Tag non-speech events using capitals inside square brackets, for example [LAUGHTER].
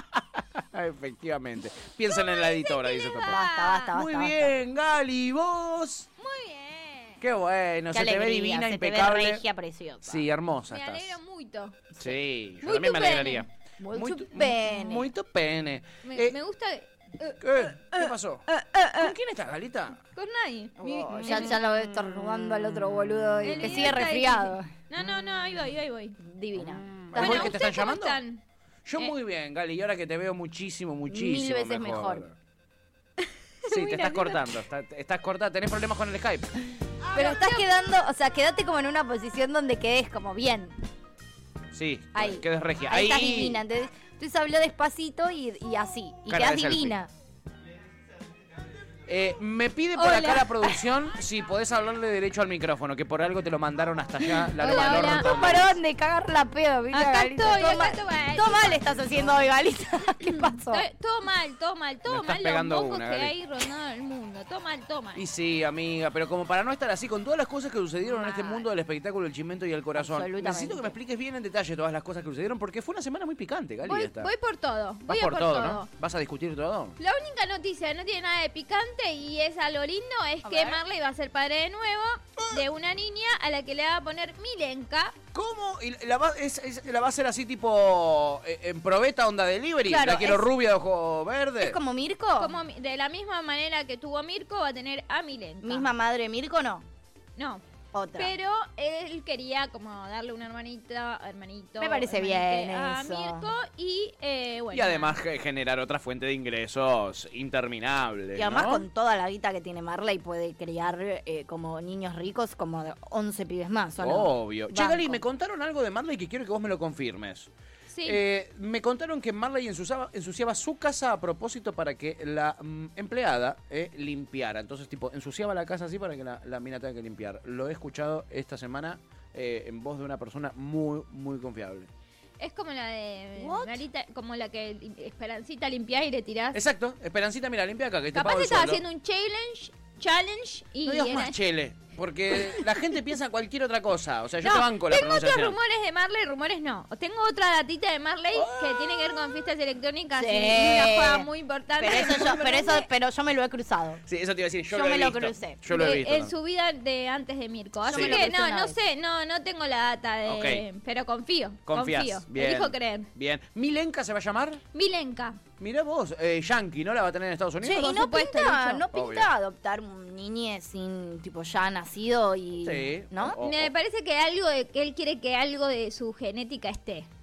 efectivamente. Piensen en la editora, dice tu papá. Basta, basta, basta. Muy basta. bien, Gali, vos. Muy bien. Qué bueno, Qué se te ve alegría, divina, se impecable. Te ve regia, preciosa. sí, hermosa Me estás. alegro mucho. Sí, yo Muy también me tu pene. alegraría. Muy Muy tu tu- pene. Muy tu pene. Me, Eh, me gusta eh, ¿Qué? ¿Qué pasó? Eh, ¿Con quién estás, Galita? con nadie. Mi- Oh, mi- ya, ya lo veo estornudando al otro boludo y el que video sigue está resfriado. difícil. No, no, no, ahí voy, ahí voy. Divina. ¿Vos Bueno, que te ¿ustedes están llamando? cómo están? Yo Eh. muy bien, Gali, y ahora que te veo muchísimo, muchísimo. Mil veces mejor. [LAUGHS] Sí, te estás cortando, está- estás cortada, tenés problemas con el Skype. Pero estás quedando, o sea, quedate como en una posición donde quedes como bien. Sí, Ahí. quedas regia. Ahí, estás divina, ¿entendés? Entonces habló despacito y, y así. Y Cara de quedás selfie. divina. Eh, me pide por acá Hola. la producción si podés hablarle derecho al micrófono, que por algo te lo mandaron hasta allá. La Hola, loma del horno hola. está Un varón de cagar la pedo, ¿viste? Acá Galita? estoy, todo acá mal, estoy. Mm. todo mal estás haciendo hoy, Galita. [LAUGHS] ¿Qué pasó? To- Todo mal, todo mal, Me todo estás mal pegando los mocos una, que Gali. hay rondando el mundo. Todo mal, todo mal. Y sí, amiga, pero como para no estar así con todas las cosas que sucedieron en Ah. este Mal. mundo del espectáculo, el chimento y el corazón, Absolutamente. necesito que me expliques bien en detalle todas las cosas que sucedieron porque fue una semana muy picante, Gali. Voy, esta. voy por todo, voy Vas a por todo. ¿no? Vas a discutir todo. La única noticia que no tiene nada de picante y es algo lindo es A que ver. Marley va a ser padre de nuevo de una niña a la que le va a poner Milenka. ¿Cómo? ¿Y la, va, es- es- la va a hacer así tipo eh, en probeta onda delivery? Claro, ¿La quiero es- rubia de ojo verde? ¿Es como Mirko? Como mi- de la misma manera que tuvo Mirko, va a tener a Milenka. ¿Misma madre de Mirko no? No. Otra. Pero él quería como darle una hermanita, hermanito. Me parece hermanite bien A eso. Mirko y eh, bueno. y además ge- generar otra fuente de ingresos interminable. y además ¿no? con toda la guita que tiene Marley puede criar eh, como niños ricos como de 11 pibes más, ¿o no? Obvio. Che, Gali, Banco. me contaron algo de Marley que quiero que vos me lo confirmes. Sí. Eh, me contaron que Marley ensuciaba, ensuciaba su casa a propósito para que la mm, empleada eh, limpiara. Entonces, tipo, ensuciaba la casa así para que la, la mina tenga que limpiar. Lo he escuchado esta semana eh, en voz de una persona muy, muy confiable. Es como la de. What? Marita- como la que lim- Esperancita limpiás y le tirás. Exacto. Esperancita, mira, limpia acá, que te Capaz pago el estaba sueldo. haciendo eh. un challenge. Challenge y. No digas era- más chele, porque la gente piensa cualquier otra cosa. O sea, yo [LAUGHS] No, te banco la tengo otros pronunciación. rumores de Marley, rumores no. Tengo otra datita de Marley que tiene que ver con fiestas electrónicas Sí. y una jugada muy importante. Pero [LAUGHS] eso yo, pero eso, pero yo me lo he cruzado. Sí, eso te iba a decir. Yo, Yo lo he me lo visto. crucé. Yo lo he de- visto. En también. su vida de antes de Mirko. Así me lo que crucé no, una no vez. sé, no, no tengo la data de. Ok. Pero confío. Confías. Confío. Bien. Elijo creer. Bien. ¿Milenka se va a llamar? Milenka. Mirá vos, eh, Yankee, ¿no la va a tener en Estados Unidos? Che, y por no supuesto, pinta, Lucho. no pinta Obvio. adoptar un niñe sin, tipo, ya nacido y... Sí. ¿No? Oh, Me oh. parece que algo de, que él quiere que algo de su genética esté.